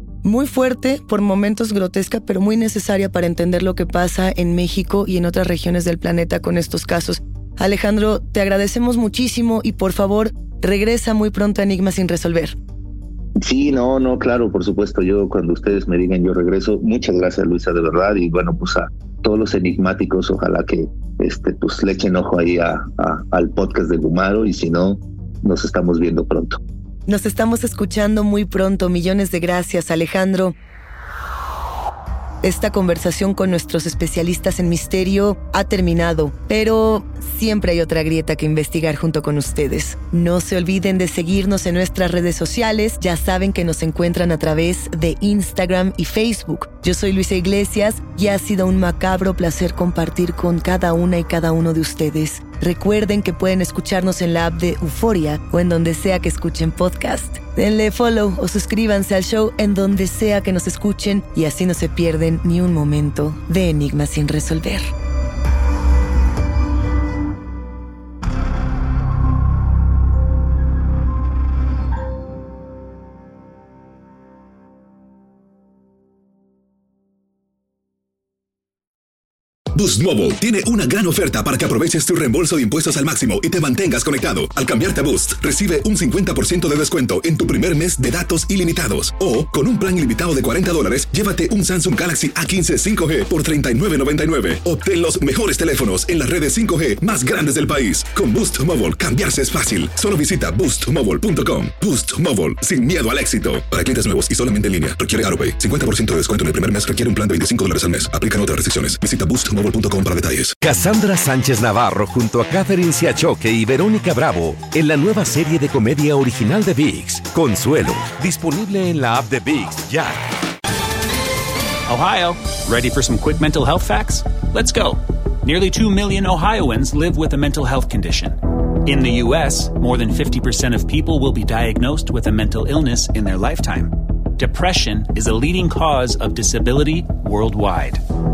muy fuerte, por momentos grotesca, pero muy necesaria para entender lo que pasa en México y en otras regiones del planeta con estos casos. Alejandro, te agradecemos muchísimo y por favor, regresa muy pronto a Enigma sin resolver. Sí, no, no, claro, por supuesto. Yo cuando ustedes me digan yo regreso. Muchas gracias, Luisa, de verdad. Y bueno, pues a todos los enigmáticos, ojalá que este, pues le echen ojo ahí a, al podcast de Gumaro y si no, nos estamos viendo pronto. Nos estamos escuchando muy pronto. Millones de gracias, Alejandro. Esta conversación con nuestros especialistas en misterio ha terminado, pero siempre hay otra grieta que investigar junto con ustedes. No se olviden de seguirnos en nuestras redes sociales, ya saben que nos encuentran a través de Instagram y Facebook. Yo soy Luisa Iglesias y ha sido un macabro placer compartir con cada una y cada uno de ustedes. Recuerden que pueden escucharnos en la app de Euforia o en donde sea que escuchen podcast. Denle follow o suscríbanse al show en donde sea que nos escuchen y así no se pierden ni un momento de enigmas sin resolver. Boost Mobile tiene una gran oferta para que aproveches tu reembolso de impuestos al máximo y te mantengas conectado. Al cambiarte a Boost, recibe un 50% de descuento en tu primer mes de datos ilimitados. O, con un plan ilimitado de 40 dólares, llévate un Samsung Galaxy A15 5G por $39.99. Obtén los mejores teléfonos en las redes 5G más grandes del país. Con Boost Mobile, cambiarse es fácil. Solo visita boostmobile.com. Boost Mobile, sin miedo al éxito. Para clientes nuevos y solamente en línea, requiere AroPay. 50% de descuento en el primer mes requiere un plan de 25 dólares al mes. Aplican otras restricciones. Visita Boost Mobile para detalles. Cassandra Sánchez Navarro junto a Catherine Siachoque y Verónica Bravo en la nueva serie de comedia original de VIX, Consuelo, disponible en la app de VIX ya. Ohio, ready for some quick mental health facts? Let's go. Nearly 2 million Ohioans live with a mental health condition. In the U.S., more than 50% of people will be diagnosed with a mental illness in their lifetime. Depression is a leading cause of disability worldwide.